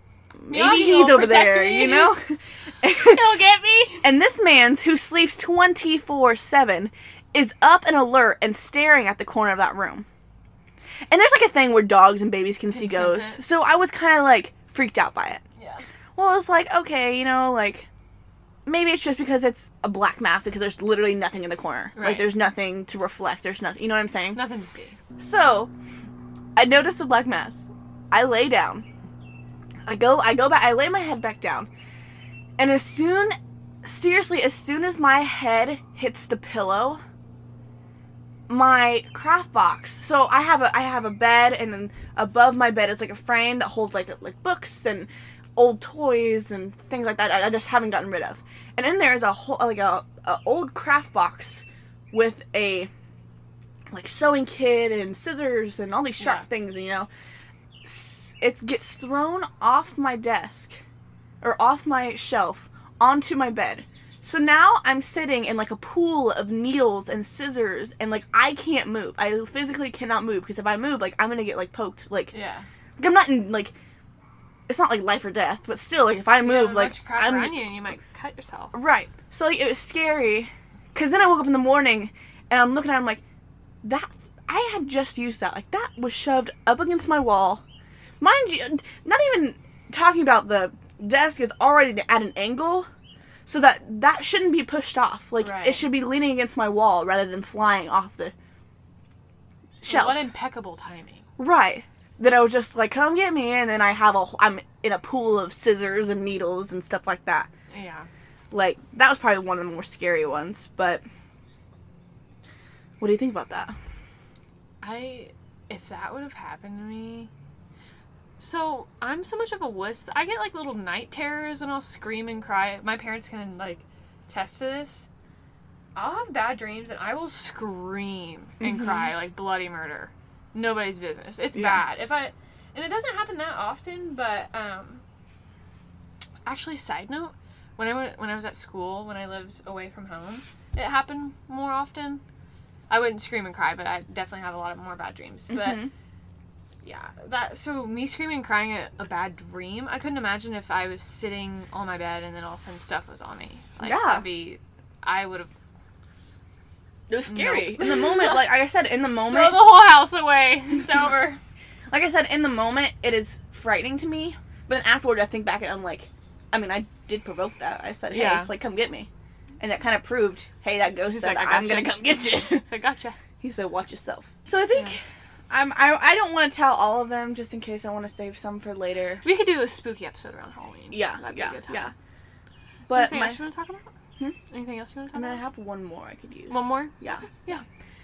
maybe Miyagi he's will over protect there, me. you know? He'll get me. and this man's, who sleeps 24 7, is up and alert and staring at the corner of that room. And there's like a thing where dogs and babies can Can see sense ghosts. it. So I was kind of like freaked out by it. Yeah. Well, it's like, okay, you know, like maybe it's just because it's a black mass because there's literally nothing in the corner. Like Right. there's nothing to reflect. There's nothing. You know what I'm saying? Nothing to see. So, I noticed the black mass. I lay down. I go I go back I lay my head back down. And as soon seriously, as soon as my head hits the pillow, my craft box. So I have a I have a bed and then above my bed is like a frame that holds like like books and old toys and things like that I, I just haven't gotten rid of. And in there is a whole like a, a old craft box with a like sewing kit and scissors and all these sharp Yeah. things, you know. S- It gets thrown off my desk or off my shelf onto my bed. So now I'm sitting in like a pool of needles and scissors and like I can't move. I physically cannot move because if I move like I'm going to get like poked like Yeah. like, I'm not in like it's not like life or death, but still like if I move There's a like bunch of crap I'm around you, and you might cut yourself. right. So like it was scary cuz then I woke up in the morning and I'm looking at it, I'm like that I had just used that. Like that was shoved up against my wall. Mind you, not even talking about the desk is already at an angle so that that shouldn't be pushed off. Like Right. it should be leaning against my wall rather than flying off the shelf. What impeccable timing. Right. That I was just like, come get me, and then I have a, I'm in a pool of scissors and needles and stuff like that. Yeah. Like that was probably one of the more scary ones. But what do you think about that? I if that would have happened to me. So I'm so much of a wuss. I get like little night terrors and I'll scream and cry. My parents can like test to this, I'll have bad dreams and I will scream and Mhm. cry like bloody murder. Nobody's business. It's Yeah. bad. If I and it doesn't happen that often, but um actually side note, when I went, when I was at school, when I lived away from home, it happened more often. I wouldn't scream and cry, but I definitely have a lot of more bad dreams. But Mhm. yeah, that so me screaming and crying a, a bad dream. I couldn't imagine if I was sitting on my bed and then all of a sudden stuff was on me. Like, Yeah. that'd be. I would have it was scary Nope. in the moment. Like, I said, in the throw moment, the whole house away. It's over. like I said, in the moment, it is frightening to me. But then afterward, I think back and I'm like, I mean, I did provoke that. I said, hey, Yeah. like, come get me. And that kind of proved, hey, that ghost He's said, like, I I'm gotcha." going to come get you. So gotcha. he said, watch yourself. So I think I'm, I, I don't want to tell all of them just in case I want to save some for later. We could do a spooky episode around Halloween. Yeah, that'd be yeah, a good time. yeah. But anything my, else you want to talk about? Hmm? Anything else you want to I talk mean, I about? have one more I could use. One more. Yeah. Yeah.